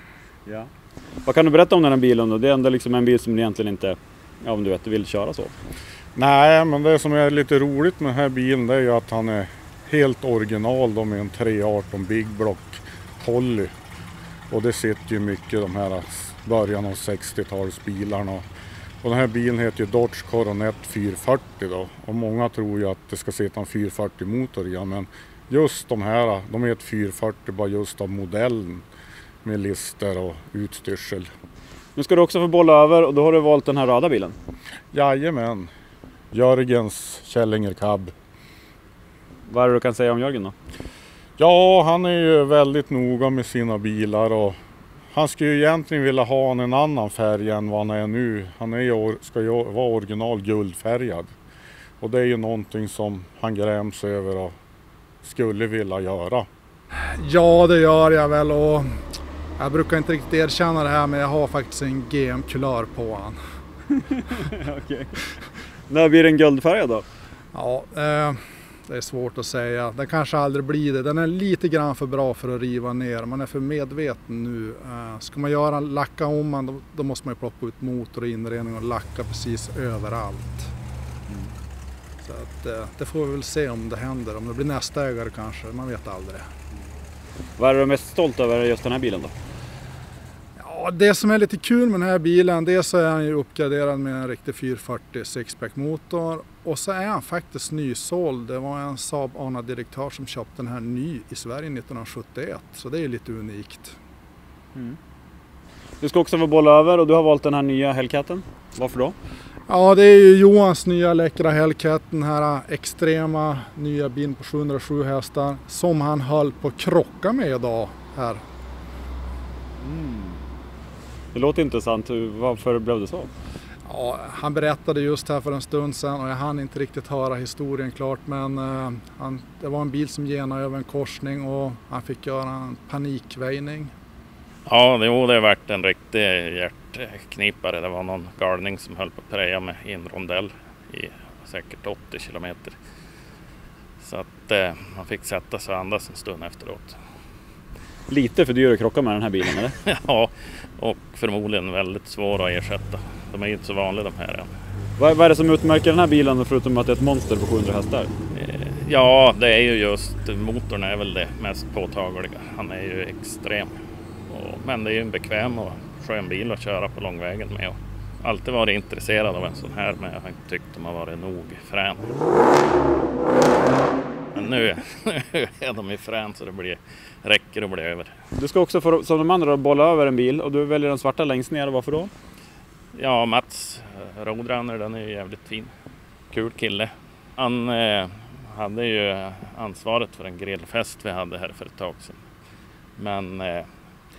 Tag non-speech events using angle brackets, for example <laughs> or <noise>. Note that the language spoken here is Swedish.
Ja. Vad kan du berätta om den här bilen då? Det är ändå liksom en bil som du egentligen inte, ja om du vet, vill köra så. Nej, men det som är lite roligt med den här bilen det är ju att han är helt original då med en 318 Big Block Polly. Och det sitter ju mycket de här början av 60-talsbilarna. Och den här bilen heter ju Dodge Coronet 440 då. Och många tror ju att det ska sitta en 440 motor i men just de här, de heter 440 bara just av modellen. Med lister och utstyrsel. Nu ska du också få bolla över och då har du valt den här röda bilen. Jajamän. Jörgens Källinger Cab. Vad är det du kan säga om Jörgen då? Ja, han är ju väldigt noga med sina bilar och han skulle ju egentligen vilja ha en annan färg än vad han är nu. Han är ju, ska ju vara original guldfärgad. Och det är ju någonting som han gräms över och skulle vilja göra. Ja, det gör jag väl och jag brukar inte riktigt erkänna det här men jag har faktiskt en GM-kulör på han. <laughs> Okej. När blir den guldfärgad då? Ja, eh, det är svårt att säga. Den kanske aldrig blir det. Den är lite grann för bra för att riva ner. Man är för medveten nu. Eh, ska man göra lacka om man då, måste man ju plocka ut motor och inredning och lacka precis överallt. Så att, eh, det får vi väl se om det händer. Om det blir nästa ägare kanske. Man vet aldrig. Vad är du mest stolt över just den här bilen då? Ja, det som är lite kul med den här bilen, dels så är ju uppgraderad med en riktig 440 sixpack motor och så är han faktiskt nysåld. Det var en Saab ANA-direktör som köpte den här ny i Sverige 1971, så det är lite unikt. Du ska också få bolla över och du har valt den här nya Hellcaten. Varför då? Ja, det är ju Johans nya läckra Hellcat, den här extrema nya bilen på 707 hästar som han höll på att krocka med idag här. Det låter intressant. Varför blev det så? Ja, han berättade just här för en stund sedan och jag hann inte riktigt höra historien klart men eh, han, det var en bil som genade över en korsning och han fick göra en panikväjning. Ja, det, det varit en riktig hjärtknipare. Det var någon galning som höll på att preja med i en rondell i säkert 80 kilometer. Så att eh, man fick sätta sig och andas en stund efteråt. Lite för dyr att krocka med den här bilen eller? <laughs> ja, och förmodligen väldigt svår att ersätta. De är ju inte så vanliga de här än. Vad, vad är det som utmärker den här bilen förutom att det är ett monster på 700 hästar? Eh, Ja, det är ju just motorn är väl det mest påtagliga. Han är ju extrem. Och, men det är ju en bekväm och skön bil att köra på långvägen med. Och alltid varit intresserad av en sån här men jag har inte tyckt de har varit nog frän. Men nu, <laughs> nu är de ju frän så det blir, räcker att bli över. Du ska också få, som de andra bolla över en bil och du väljer den svarta längst ner. Varför då? Ja, Mats Roadrunner, den är ju jävligt fin. Kul kille. Han eh, hade ju ansvaret för en grillfest vi hade här för ett tag sedan. Men eh,